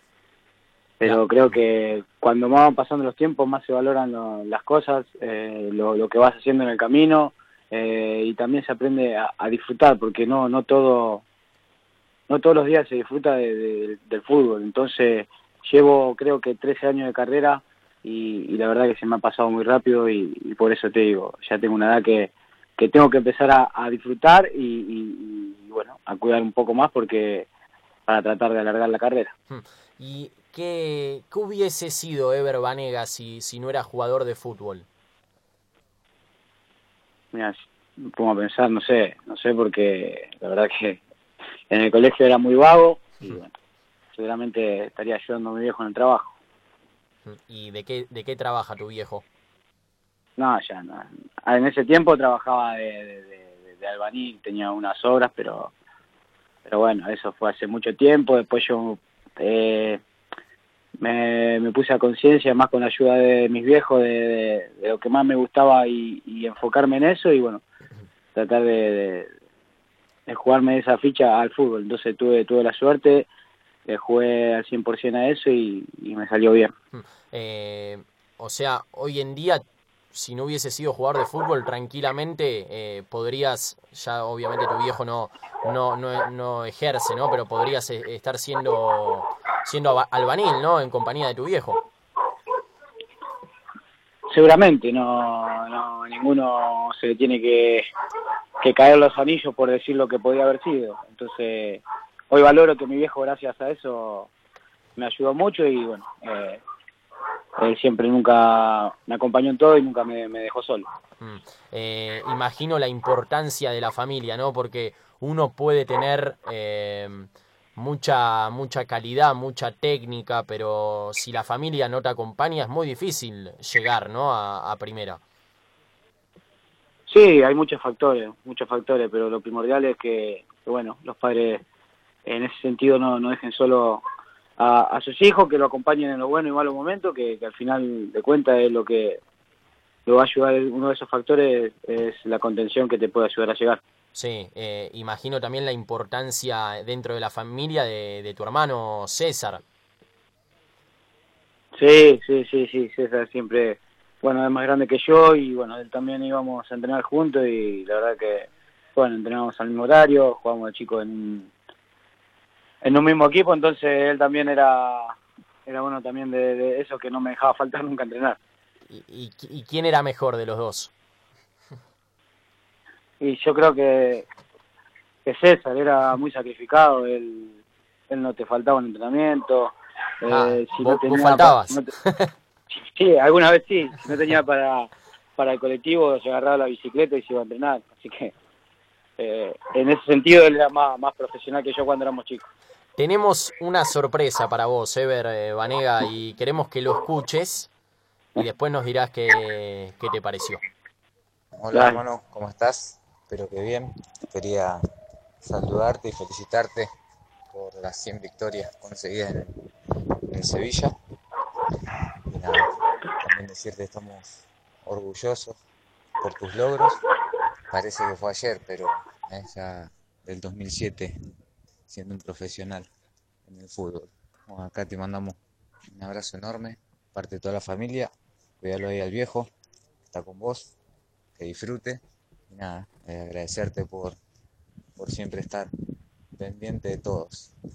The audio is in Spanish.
Pero creo que cuando más van pasando los tiempos más se valoran las cosas, eh, lo, lo, que vas haciendo en el camino eh, y también se aprende a, a, disfrutar porque no no todo no todos los días se disfruta de, de, del fútbol. Entonces llevo creo que 13 años de carrera y, la verdad que se me ha pasado muy rápido y, por eso te digo, ya tengo una edad que, que tengo que empezar a, disfrutar y, bueno, a cuidar un poco más porque para tratar de alargar la carrera. Hmm. ¿Y qué, qué hubiese sido Ever Banega si, si no era jugador de fútbol? Mira, me pongo a pensar, no sé, no sé porque la verdad que en el colegio era muy vago y hmm. bueno, seguramente estaría ayudando a mi viejo en el trabajo. ¿Y de qué, de qué trabaja tu viejo? No, ya no. En ese tiempo trabajaba de, de, albañil, tenía unas obras, pero pero bueno, eso fue hace mucho tiempo. Después yo eh, me, me, puse a conciencia, más con la ayuda de mis viejos, de, lo que más me gustaba y, y, enfocarme en eso y bueno, tratar de, de, jugarme esa ficha al fútbol. Entonces tuve, tuve la suerte le jugué al 100% a eso y, me salió bien. Hmm. Eh, o sea, hoy en día, si no hubiese sido jugador de fútbol, tranquilamente eh, podrías, ya obviamente tu viejo no, no, no, no ejerce, ¿no? Pero podrías eh, estar siendo, siendo albanil, ¿no? En compañía de tu viejo. Seguramente, no, no ninguno se le tiene que, que caer los anillos por decir lo que podía haber sido. Entonces, hoy valoro que mi viejo, gracias a eso, me ayudó mucho y bueno, eh, él siempre nunca me acompañó en todo y nunca me, dejó solo. Mm. Eh, imagino la importancia de la familia, ¿no? Porque uno puede tener eh, mucha, mucha calidad, mucha técnica, pero si la familia no te acompaña es muy difícil llegar, ¿no? A, primera. Sí, hay muchos factores, muchos factores, pero lo primordial es que, bueno, los padres en ese sentido no, no dejen solo a, sus hijos, que lo acompañen en los buenos y malos momentos, que, al final de cuentas es lo que lo va a ayudar, uno de esos factores es la contención que te puede ayudar a llegar. Sí, eh, imagino también la importancia dentro de la familia de, tu hermano César. Sí, sí, sí, sí, César siempre, bueno, es más grande que yo y bueno, él también íbamos a entrenar juntos y la verdad que, bueno, entrenábamos al mismo horario, jugábamos de chico en, en un mismo equipo, entonces él también era, era bueno también de, eso que no me dejaba faltar nunca entrenar. ¿Y, y, quién era mejor de los dos? Y yo creo que, que César era muy sacrificado, él, él no te faltaba en entrenamiento. Ah, eh, si no tenía, faltabas. sí, alguna vez sí, si no tenía para, para el colectivo se agarraba la bicicleta y se iba a entrenar, así que eh, en ese sentido él era más, más profesional que yo cuando éramos chicos. Tenemos una sorpresa para vos, Ever eh, Vanega, y queremos que lo escuches y después nos dirás qué, qué te pareció. Hola hermano, ¿cómo estás? Espero que bien. Quería saludarte y felicitarte por las 100 victorias conseguidas en, en Sevilla. Y nada, también decirte que estamos orgullosos por tus logros. Parece que fue ayer, pero es ya del 2007 siendo un profesional en el fútbol. acá te mandamos un abrazo enorme, parte de toda la familia. Cuídalo ahí al viejo, está con vos, que disfrute. Y nada, eh, agradecerte por, por siempre estar pendiente de todos